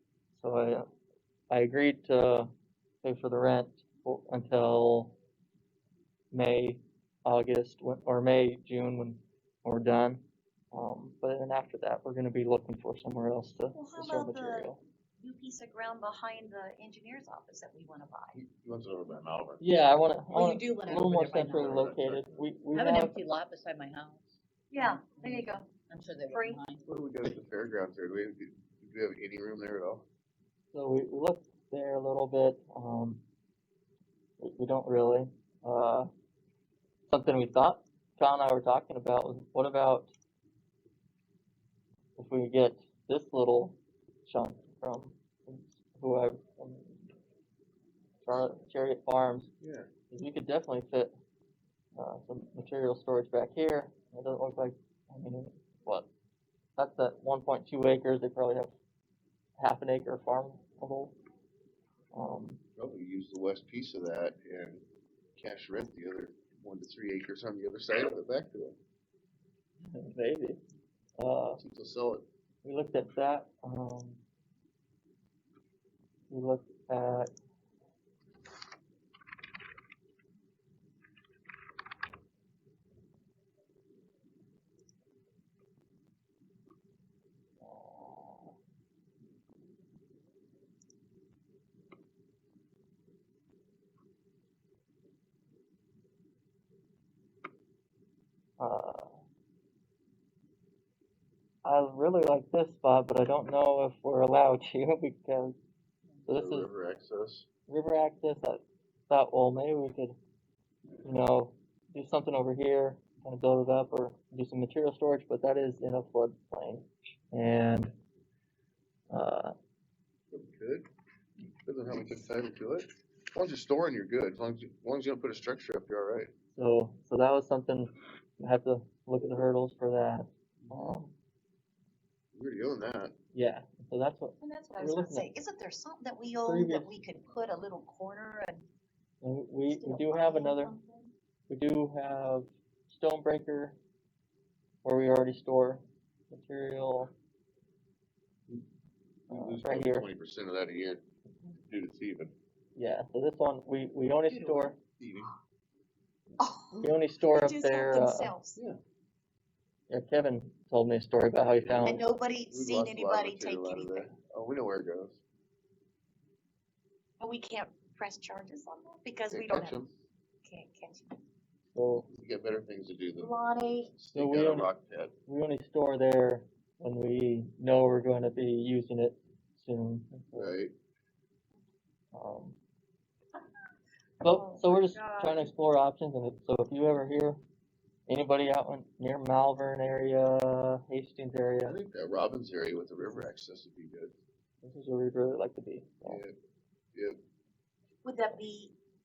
So I, I agreed to pay for the rent o- until May, August, when- or May, June when we're done. Um, but then after that, we're gonna be looking for somewhere else to, Well, to how store about the- material. new piece of ground behind the engineer's office that we wanna buy. He lives over by Malvern. Yeah, I wanna, I Well, you wanna, do a want to. little more centrally now. located. We, we I have an have, empty lot beside my house. Yeah, there you go. I'm sure they Free. wouldn't mind. What do we got at the fairgrounds here? Do we, do we have any room there at all? so we we looked there a little bit, um, we, we don't really. Uh, something we thought, John and I were talking about was, what about if we could get this little chunk from whoever, from Charlotte Chariot Farms, Yeah. is we could definitely fit uh, some material storage back here. It doesn't look like, I mean, what? That's that one point two acres, they probably have half an acre farmable. Um, Probably use the west piece of that and cash rent the other one to three acres on the other side of it back to them. maybe. Uh, See if they'll sell it. we looked at that, um, we looked at. Uh, I really like this spot, but I don't know if we're allowed to because so this The is River access. river access. I thought, well, maybe we could, you know, do something over here, kind of build it up or do some material storage, but that is in a floodplain. And, uh, But we could. Doesn't have much title to it. As long as you're storing your goods, as long as, you- as long as you don't put a structure up, you're all right. so, so that was something, I have to look at the hurdles for that. Um, You already own that. yeah, so that's what, And that's what I We're was gonna looking at say, isn't there something that we own that previous- we could put a little corner and? and we, still we do have buy another, something? we do have Stonebreaker where we already store material. Uh, You lose right here, Twenty percent of that a year due to thieving. yeah, so this one, we, we only Due to store, Thieving. Oh, we only store up just there, help uh, themselves. yeah, Kevin told me a story about how he And found, nobody We've seen lost a lot of anybody take material out of anything, there. Oh, we know where it goes. but we can't press charges on that because Can't we don't catch have, 'em. can't catch. so You got better things to do than Lonnie, sneak we out a own- rock pit. we only store there when we know we're gonna be using it soon. and so, Right. um, Oh So, so we're my just trying to explore options and if- so if you ever hear anybody out in, near Malvern area, Hastings I area, think that Robbins area with the river access would be good. this is where we'd really like to be. so. Yeah. Yeah. would that be